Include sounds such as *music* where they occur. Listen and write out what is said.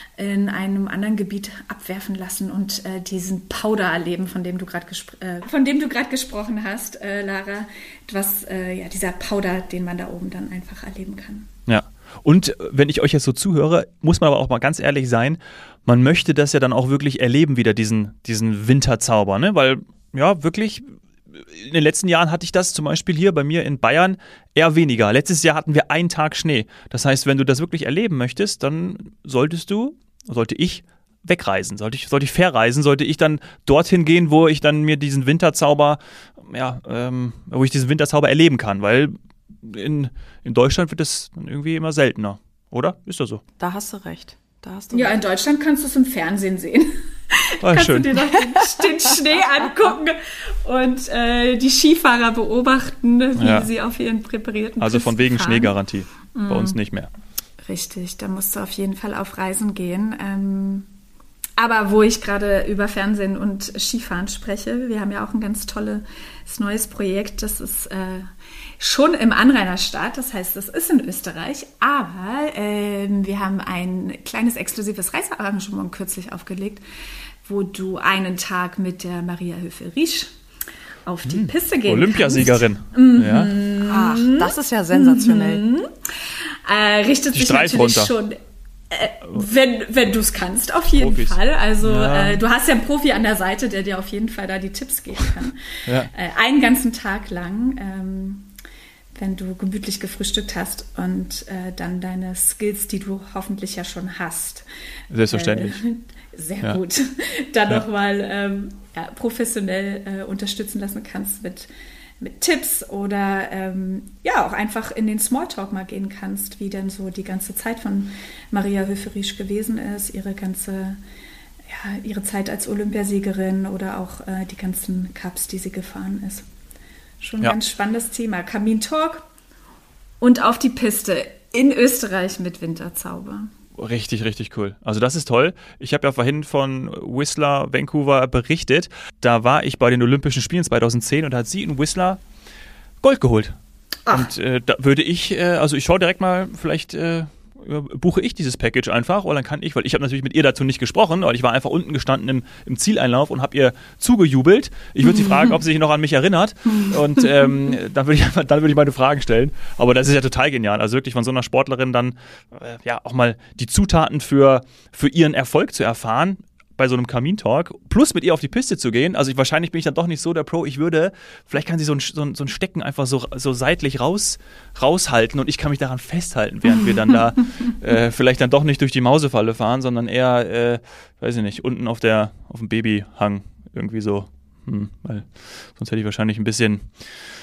in einem anderen Gebiet abwerfen lassen und äh, diesen Powder erleben, von dem du gerade äh, von dem du gerade gesprochen hast, äh, Lara, was äh, ja dieser Powder, den man da oben dann einfach erleben kann. Ja. Und wenn ich euch jetzt so zuhöre, muss man aber auch mal ganz ehrlich sein, man möchte das ja dann auch wirklich erleben, wieder diesen, diesen Winterzauber, ne? Weil ja, wirklich in den letzten Jahren hatte ich das zum Beispiel hier bei mir in Bayern eher weniger. Letztes Jahr hatten wir einen Tag Schnee. Das heißt, wenn du das wirklich erleben möchtest, dann solltest du, sollte ich wegreisen, sollte ich, sollte ich verreisen, sollte ich dann dorthin gehen, wo ich dann mir diesen Winterzauber, ja, ähm, wo ich diesen Winterzauber erleben kann, weil in, in Deutschland wird das irgendwie immer seltener, oder? Ist das so? Da hast du recht. ja, in Deutschland kannst du es im Fernsehen sehen. *laughs* Ah, Kannst schön. du dir noch den, den Schnee angucken und äh, die Skifahrer beobachten, wie ja. sie auf ihren präparierten Also von wegen fahren. Schneegarantie. Mhm. Bei uns nicht mehr. Richtig, da musst du auf jeden Fall auf Reisen gehen. Ähm, aber wo ich gerade über Fernsehen und Skifahren spreche, wir haben ja auch ein ganz tolles neues Projekt, das ist äh, schon im Anrainerstaat, das heißt, das ist in Österreich, aber äh, wir haben ein kleines exklusives Reisearrangement kürzlich aufgelegt, wo du einen Tag mit der Maria Höfe-Riesch auf die hm. Piste gehen Olympiasiegerin. Mhm. Ja. Ach, das ist ja sensationell. Mhm. Äh, richtet die sich natürlich runter. schon äh, wenn wenn du es kannst, auf jeden Profis. Fall. Also ja. äh, du hast ja einen Profi an der Seite, der dir auf jeden Fall da die Tipps geben kann. *laughs* ja. äh, einen ganzen Tag lang. Ähm, wenn du gemütlich gefrühstückt hast und äh, dann deine Skills, die du hoffentlich ja schon hast. Selbstverständlich. Äh, sehr ja. gut. *laughs* Dann ja. nochmal ähm, professionell äh, unterstützen lassen kannst mit, mit Tipps oder ähm, ja, auch einfach in den Smalltalk mal gehen kannst, wie denn so die ganze Zeit von Maria Höferisch gewesen ist, ihre ganze ja, ihre Zeit als Olympiasiegerin oder auch äh, die ganzen Cups, die sie gefahren ist. Schon ein ja. ganz spannendes Thema. Kamin Talk und auf die Piste in Österreich mit Winterzauber. Richtig, richtig cool. Also das ist toll. Ich habe ja vorhin von Whistler Vancouver berichtet. Da war ich bei den Olympischen Spielen 2010 und da hat sie in Whistler Gold geholt. Ach. Und äh, da würde ich, äh, also ich schaue direkt mal vielleicht äh, buche ich dieses Package einfach und dann kann ich, weil ich habe natürlich mit ihr dazu nicht gesprochen, weil ich war einfach unten gestanden im, im Zieleinlauf und habe ihr zugejubelt. Ich würde sie *laughs* fragen, ob sie sich noch an mich erinnert und ähm, dann würde ich, dann würde ich meine Fragen stellen. Aber das ist ja total genial. Also wirklich von so einer Sportlerin dann äh, ja auch mal die Zutaten für, für ihren Erfolg zu erfahren bei so einem Kamintalk, plus mit ihr auf die Piste zu gehen. Also ich, wahrscheinlich bin ich dann doch nicht so der Pro. Ich würde, vielleicht kann sie so ein, so ein, so ein Stecken einfach so, so seitlich raus, raushalten und ich kann mich daran festhalten, während wir dann da *laughs* äh, vielleicht dann doch nicht durch die Mausefalle fahren, sondern eher, äh, weiß ich nicht, unten auf der, auf dem Babyhang irgendwie so. Hm, weil sonst hätte ich wahrscheinlich ein bisschen